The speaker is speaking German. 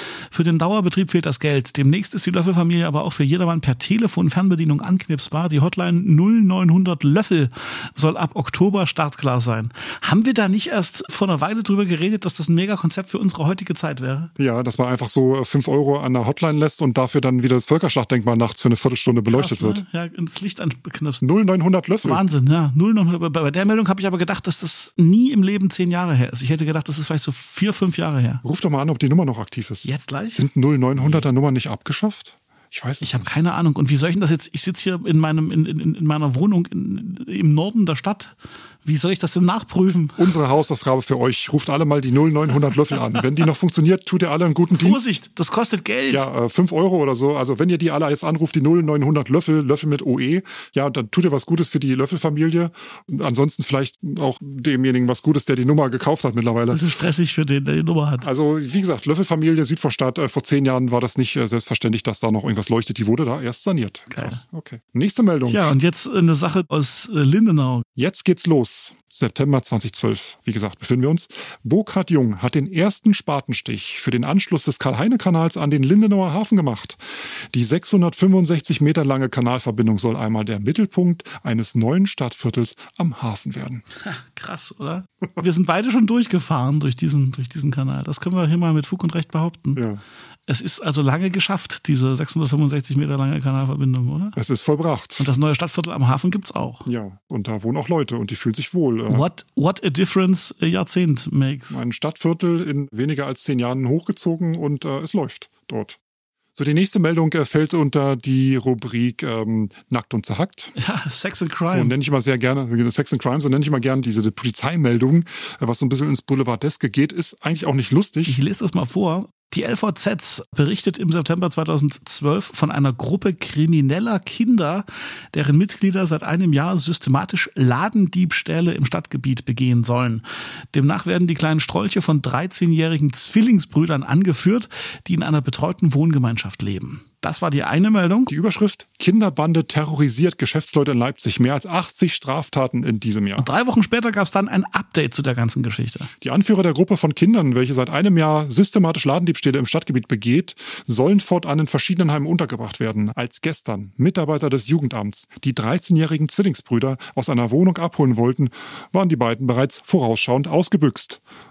Für den Dauerbetrieb fehlt das Geld. Demnächst ist die Löffelfamilie aber auch für jedermann per Telefon Fernbedienung anknipsbar. Die Hotline 0900 Löffel soll ab Oktober startklar sein. Haben wir da nicht erst vor einer Weile drüber geredet, dass das ein Mega-Konzept für unsere heutige Zeit wäre? Ja, dass man einfach so fünf Euro an der Hotline lässt und dafür dann wieder das Völkerschlachtdenkmal nachts für eine Viertelstunde beleuchtet Krass, wird. ne? Ja, das Licht anknipsen. 0900 Löffel. Wahnsinn, ja. 0900. Bei der Meldung habe ich aber gedacht, dass das nie im Leben zehn Jahre her ist. Ich hätte gedacht, das ist vielleicht so vier, fünf Jahre her. Ruf doch mal an, ob die Nummer noch aktiv ist. Jetzt gleich? Sind 0900er Nummern nicht abgeschafft? Ich weiß Ich habe keine Ahnung. Und wie soll ich denn das jetzt? Ich sitze hier in meinem in, in, in meiner Wohnung in, im Norden der Stadt. Wie soll ich das denn nachprüfen? Unsere Hausaufgabe für euch. Ruft alle mal die 0900 Löffel an. Wenn die noch funktioniert, tut ihr alle einen guten Dienst. Vorsicht, das kostet Geld. Ja, äh, 5 Euro oder so. Also wenn ihr die alle jetzt anruft, die 0900 Löffel, Löffel mit OE, ja, dann tut ihr was Gutes für die Löffelfamilie. Und ansonsten vielleicht auch demjenigen was Gutes, der die Nummer gekauft hat mittlerweile. Bisschen stressig für den, der die Nummer hat. Also wie gesagt, Löffelfamilie Südvorstadt, äh, vor zehn Jahren war das nicht äh, selbstverständlich, dass da noch irgendwas leuchtet. Die wurde da erst saniert. Geil. Krass. Okay. Nächste Meldung. Tja, und jetzt eine Sache aus äh, Lindenau. Jetzt geht's los. September 2012, wie gesagt, befinden wir uns. Burkhard Jung hat den ersten Spatenstich für den Anschluss des Karl-Heine-Kanals an den Lindenauer Hafen gemacht. Die 665 Meter lange Kanalverbindung soll einmal der Mittelpunkt eines neuen Stadtviertels am Hafen werden. Ha, krass, oder? Wir sind beide schon durchgefahren durch diesen, durch diesen Kanal. Das können wir hier mal mit Fug und Recht behaupten. Ja. Es ist also lange geschafft, diese 665 Meter lange Kanalverbindung, oder? Es ist vollbracht. Und das neue Stadtviertel am Hafen gibt's auch. Ja, und da wohnen auch Leute und die fühlen sich wohl. Äh, What, what a difference a Jahrzehnt makes. Ein Stadtviertel in weniger als zehn Jahren hochgezogen und äh, es läuft dort. So, die nächste Meldung äh, fällt unter die Rubrik ähm, Nackt und Zerhackt. Ja, Sex and So Crime. nenne ich immer sehr gerne, Sex and Crime, so nenne ich immer gerne diese Polizeimeldung, äh, was so ein bisschen ins Boulevardeske geht, ist eigentlich auch nicht lustig. Ich lese das mal vor. Die LVZ berichtet im September 2012 von einer Gruppe krimineller Kinder, deren Mitglieder seit einem Jahr systematisch Ladendiebstähle im Stadtgebiet begehen sollen. Demnach werden die kleinen Strolche von 13-jährigen Zwillingsbrüdern angeführt, die in einer betreuten Wohngemeinschaft leben. Das war die eine Meldung. Die Überschrift Kinderbande terrorisiert Geschäftsleute in Leipzig. Mehr als 80 Straftaten in diesem Jahr. Und drei Wochen später gab es dann ein Update zu der ganzen Geschichte. Die Anführer der Gruppe von Kindern, welche seit einem Jahr systematisch Ladendiebstähle im Stadtgebiet begeht, sollen fortan in verschiedenen Heimen untergebracht werden. Als gestern Mitarbeiter des Jugendamts die 13-jährigen Zwillingsbrüder aus einer Wohnung abholen wollten, waren die beiden bereits vorausschauend ausgebüxt,